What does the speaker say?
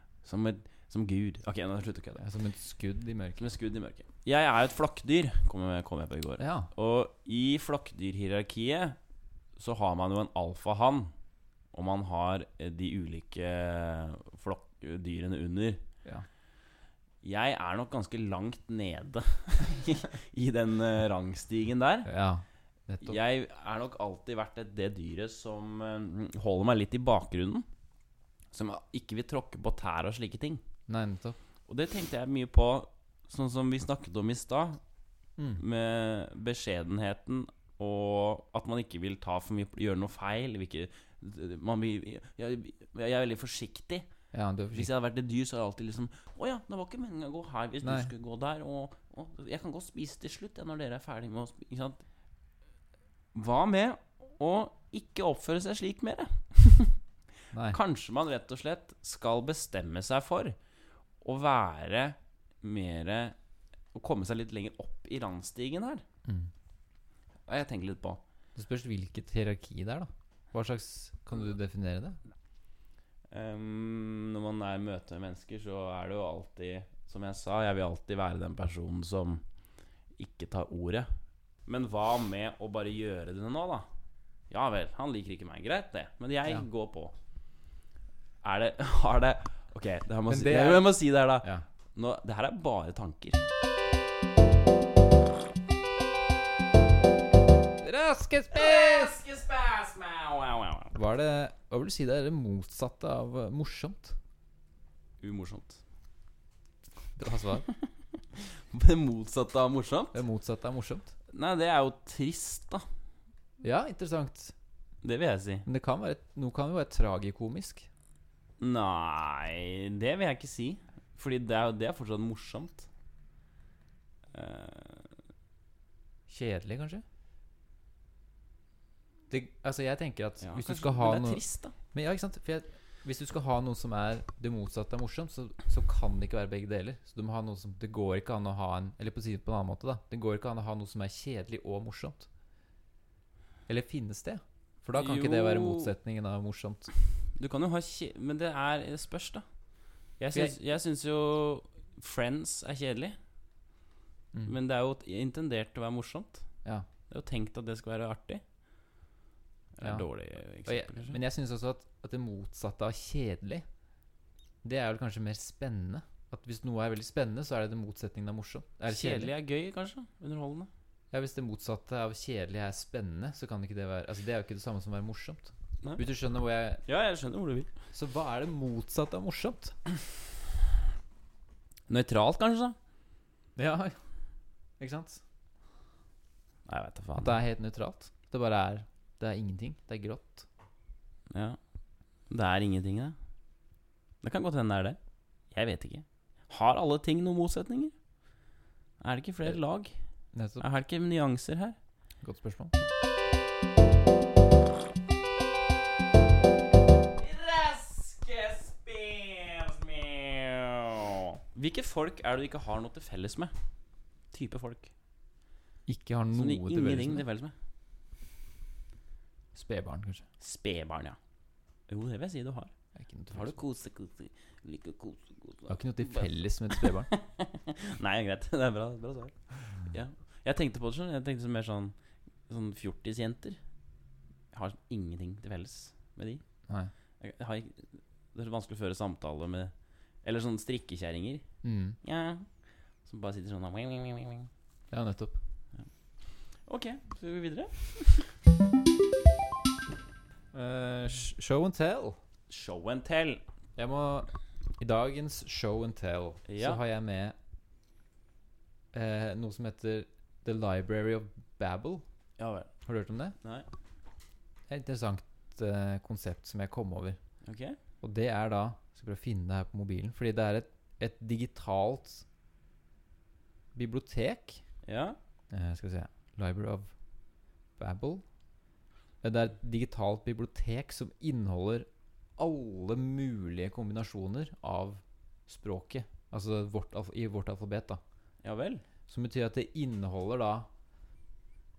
som, et, som gud. Ok, nå slutter jeg å Det kødde. er som et skudd i mørket. Som et skudd i mørket. Jeg er jo et flokkdyr, kom jeg, kom jeg på i går. Ja. Og i flokkdyrhierarkiet så har man jo en alfahann, og man har eh, de ulike eh, flokkdyrene under. Ja. Jeg er nok ganske langt nede i, i den eh, rangstigen der. ja. Nettopp. Jeg er nok alltid vært det, det dyret som eh, holder meg litt i bakgrunnen. Som ikke vil tråkke på tær og slike ting. Nei, nettopp. Og det tenkte jeg mye på, sånn som vi snakket om i stad Mm. med beskjedenheten og at man ikke vil ta for mye, gjøre noe feil. Vil ikke, man vil, jeg, jeg er veldig forsiktig. Ja, du Hvis er forsiktig. jeg hadde vært et dyr, så hadde jeg alltid liksom Å ja, det var ikke meningen å gå her hvis Nei. du skulle gå der. Og, og jeg kan godt spise til slutt jeg, når dere er ferdig med å spise. Ikke sant? Hva med å ikke oppføre seg slik mer? Nei. Kanskje man rett og slett skal bestemme seg for å være mer Å komme seg litt lenger opp i randstigen her. Mm. Ja, Jeg tenker litt på Det spørs hvilket hierarki det er, da. Hva slags Kan du definere det? Ehm, Når man er i møte med mennesker Så er det jo alltid Som jeg sa, jeg vil alltid være den personen som Ikke tar ordet Men hva med å bare gjøre det nå da Ja vel, han liker ikke meg Greit det, men jeg Ja. går på Er det, har det Ok, det her må Men si, det er- jeg må si det her da Ja. nå, Det her er bare tanker Raske spes! Wow. Hva er det Hva vil du si det er det motsatte av eh, morsomt? Umorsomt Bra svar. Det motsatte av morsomt Det motsatte er morsomt. Nei, det er jo trist da Ja, interessant. Det vil jeg si Men det kan være Noe kan jo være tragikomisk. Nei, det vil jeg ikke si. Fordi det er, jo- det er fortsatt morsomt. Eh, Kjedelig, kanskje? Det, altså jeg tenker at Ja, hvis kanskje, du skal ha men det er noe trist, da. Men ja, ikke sant? For jeg, hvis du skal ha noe som er det motsatte av morsomt, så, så kan det ikke være begge deler. Så du må ha noe som Det går ikke an å ha en Eller på å si det på en annen måte, da. Det går ikke an å ha noe som er kjedelig og morsomt. Eller finnes det? For da kan ikke det være Jo. motsetningen av morsomt. Du kan jo ha kje... Men det er det spørs, da. Jeg For jeg- syns, jeg syns jo Friends er kjedelig, Mm. men det er jo t- intendert å være morsomt. Ja. Det er jo tenkt at det skal være artig. Det er Ja. et dårlig Og jeg, eksempel, kanskje. men jeg syns også at, at det motsatte av kjedelig, det er vel kanskje mer spennende. At hvis noe er veldig spennende, så er det det motsetningen av morsomt. Er det kjedelig kjedelig? er gøy, kanskje? Underholdende. Ja, hvis det motsatte av kjedelig er spennende, så kan ikke det være Altså, det er jo ikke det samme som å være morsomt. Nei. Hvis du skjønner hvor jeg Ja, jeg skjønner hvor du vil. Så hva er det motsatte av morsomt? Nøytralt, kanskje? da? Ja, ikke sant? Nei, jeg vet da At faen. det er helt nøytralt. Det bare er Det er ingenting. Det er grått. Ja. Det er ingenting, det. Det kan godt hende det er det. Jeg vet ikke. Har alle ting noen motsetninger? Er det ikke flere lag? Nettopp. Er det ikke nyanser her? Godt spørsmål. Raske spelsmjau. Hvilke folk er det du ikke har noe til felles med? Type folk. Ikke har noe Som du til ingenting felles til med felles med. spedbarn, kanskje. Spedbarn, ja. Jo, det vil jeg si du har. Det er Ikke noe til Har du felles. kose, kose, like kose, kose. Jeg har ikke noe til felles med et spedbarn. Nei, greit. Det er bra, bra svar. Ja. Jeg tenkte på det sånn. Jeg tenkte så mer sånn Sånn fjortisjenter. Jeg har ingenting til felles med de. Nei. Jeg jeg har ikke, det er så vanskelig å føre samtale med Eller sånne strikkekjerringer. Mm. Ja. Som bare sitter sånn og- Ja, nettopp. Ok, så går vi videre. Eh, sh- show and tell. Show and tell. Jeg må I dagens show and tell Ja. så har jeg med eh, noe som heter The Library of Babel. Ja vel. Har du hørt om det? Nei. Det er et interessant eh, konsept som jeg kom over. Ok. Og det er da Skal prøve å finne det her på mobilen. Fordi det er et, et digitalt bibliotek. Ja. Eh, skal vi se Library of Babel. Eh, Det er et digitalt bibliotek som inneholder alle mulige kombinasjoner av språket. Altså vårt, alf- i vårt alfabet, da. Ja vel. Som betyr at det inneholder da